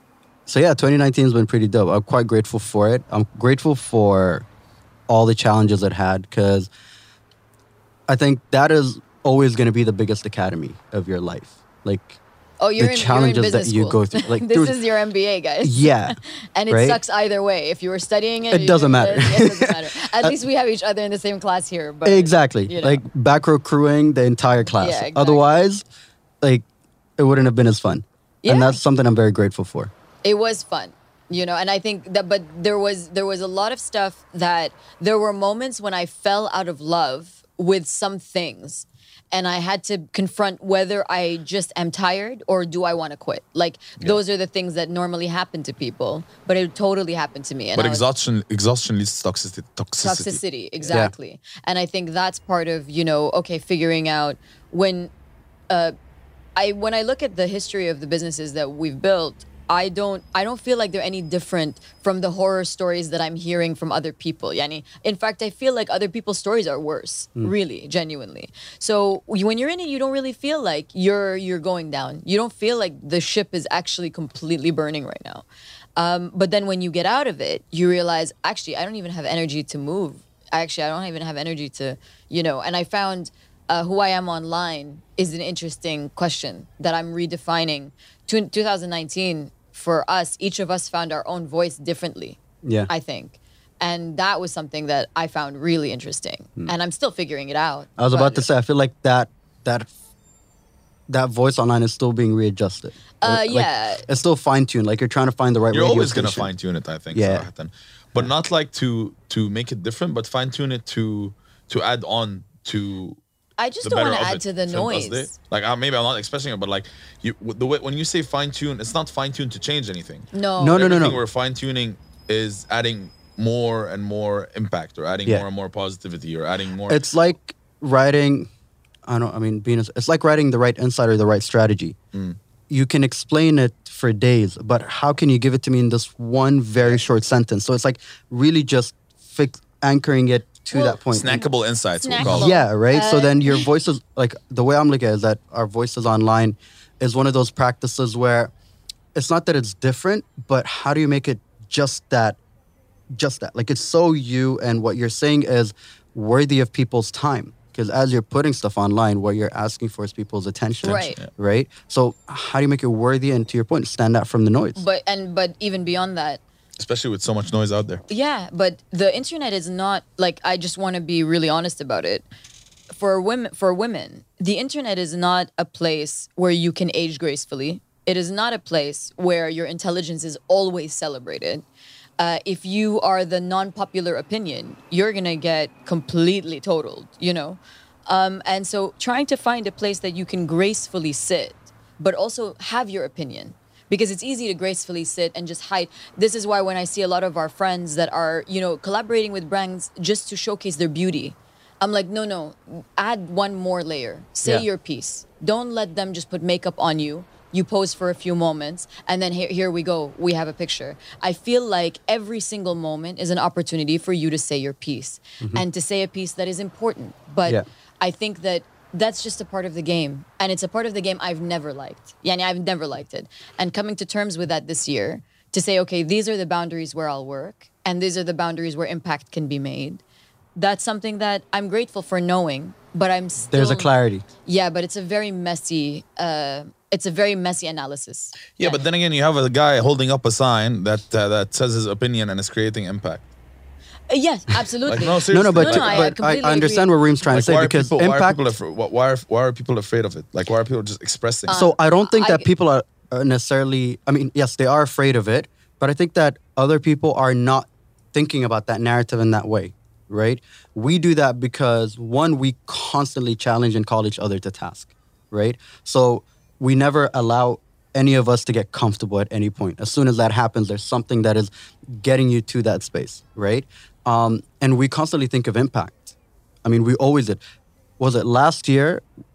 so yeah, 2019 has been pretty dope. I'm quite grateful for it. I'm grateful for all the challenges it had because I think that is always going to be the biggest academy of your life. Like, oh, you're the in, challenges you're in business that you school. go through, like, this dude- is your MBA, guys. yeah, And it right? sucks either way. If you were studying it, It you doesn't did matter. Uh, this, It, doesn't matter. At least we have each other in the same class here. But exactly. you know. Like back row crewing the entire class. exactly. Otherwise, like it wouldn't have been as fun. Yeah. And that's something I'm very grateful for. it was fun you know and i think that but there was there was a lot of stuff that there were moments when i fell out of love with some things and i had to confront whether i just am tired or do i want to quit like those are the things that normally happen to people but it totally happened to me and But I was- exhaustion exhaustion leads to toxicity. Toxicity. toxicity exactly and i think that's part of you know okay figuring out when uh i when i look at the history of the businesses that we've built I don't I don't feel like they're any different from the horror stories that I'm hearing from other people. Yani, in fact, I feel like other people's stories are worse, really, genuinely. So you- when you're in it, you don't really feel like you're you're going down. You don't feel like the ship is actually completely burning right now. Um, but then when you get out of it, you realize actually I don't even have energy to move. Actually, I don't even have energy to you know. And I found uh, who I am online is an interesting question that I'm redefining. Tw 2019 for us, each of us found our own voice differently. Yeah. I think. And that was something that I found really interesting, and I'm still figuring it out. Hmm. I was about but- to say, I feel like that that that voice online is still being readjusted. Uh, Like, yeah. it's still fine tuned. Like you're trying to find the right. You're radio always gonna station. fine tune it, I think. Yeah. صراحةً. But not like to to make it different, but fine tune it to to add on to I just the don't better want to of add it. to the Fahim قصدي? noise. Like uh, maybe I'm not expressing it, but like you the way when you say fine tune, it's not fine tuned to change anything. No, No, no, no, Everything no. We're fine tuning is adding more and more impact, or adding Yeah. more and more positivity, or adding more. It's like writing. I don't. I mean, being. a- It's like writing the right insight or the right strategy. Mm. You can explain it for days, but how can you give it to me in this one very short sentence? So it's like really just fix anchoring it to Well, that point. snackable insights. We'll Snackable. call it. Yeah, right. so Uh, then your voices, like the way I'm looking at it is that our voices online is one of those practices where it's not that it's different, but how do you make it just that, just that? Like it's so you and what you're saying is worthy of people's time. Because as you're putting stuff online, what you're asking for is people's attention. Right. Yeah. Right. So how do you make it worthy and to your point, stand out from the noise? but and but even beyond that, Especially with so much noise out there. yeah. But the internet is not like I just want to be really honest about it. For women, for women, the internet is not a place where you can age gracefully. It is not a place where your intelligence is always celebrated. Uh, if you are the non-popular opinion, you're gonna get completely totaled. You know. Um, and so trying to find a place that you can gracefully sit, but also have your opinion. Because it's easy to gracefully sit and just hide. This is why when I see a lot of our friends that are, you know, collaborating with brands just to showcase their beauty, I'm like, no, no, add one more layer. Say Yeah. your piece. Don't let them just put makeup on you. You pose for a few moments, and then here, here we go. We have a picture. I feel like every single moment is an opportunity for you to say your piece and to say a piece that is important. But Yeah. I think that that's just a part of the game, and it's a part of the game I've never liked. Yani, I've never liked it, and coming to terms with that this year to say, okay, these are the boundaries where I'll work, and these are the boundaries where impact can be made. That's something that I'm grateful for knowing, but I'm still There's a clarity. Yeah, but it's a very messy. Uh, it's a very messy analysis. Yeah, but then again, you have a guy holding up a sign that uh, that says his opinion and is creating impact. Uh, yes, absolutely. Like no, seriously. No, no, but, No, like, no, I- I but I, completely understand agree. what Reem's trying like, to say why, are because people, why are impact people afraid, why are why are people afraid of it? Like why are people just expressing? Uh. it? So I don't think I- that people are are necessarily. I mean, yes, they are afraid of it, but I think that other people are not thinking about that narrative in that way, right? We do that because one, we constantly challenge and call each other to task, right? So we never allow any of us to get comfortable at any point. As soon as that happens, there's something that is getting you to that space, right? Um, and we constantly think of impact. I mean, we always did. Was it last year?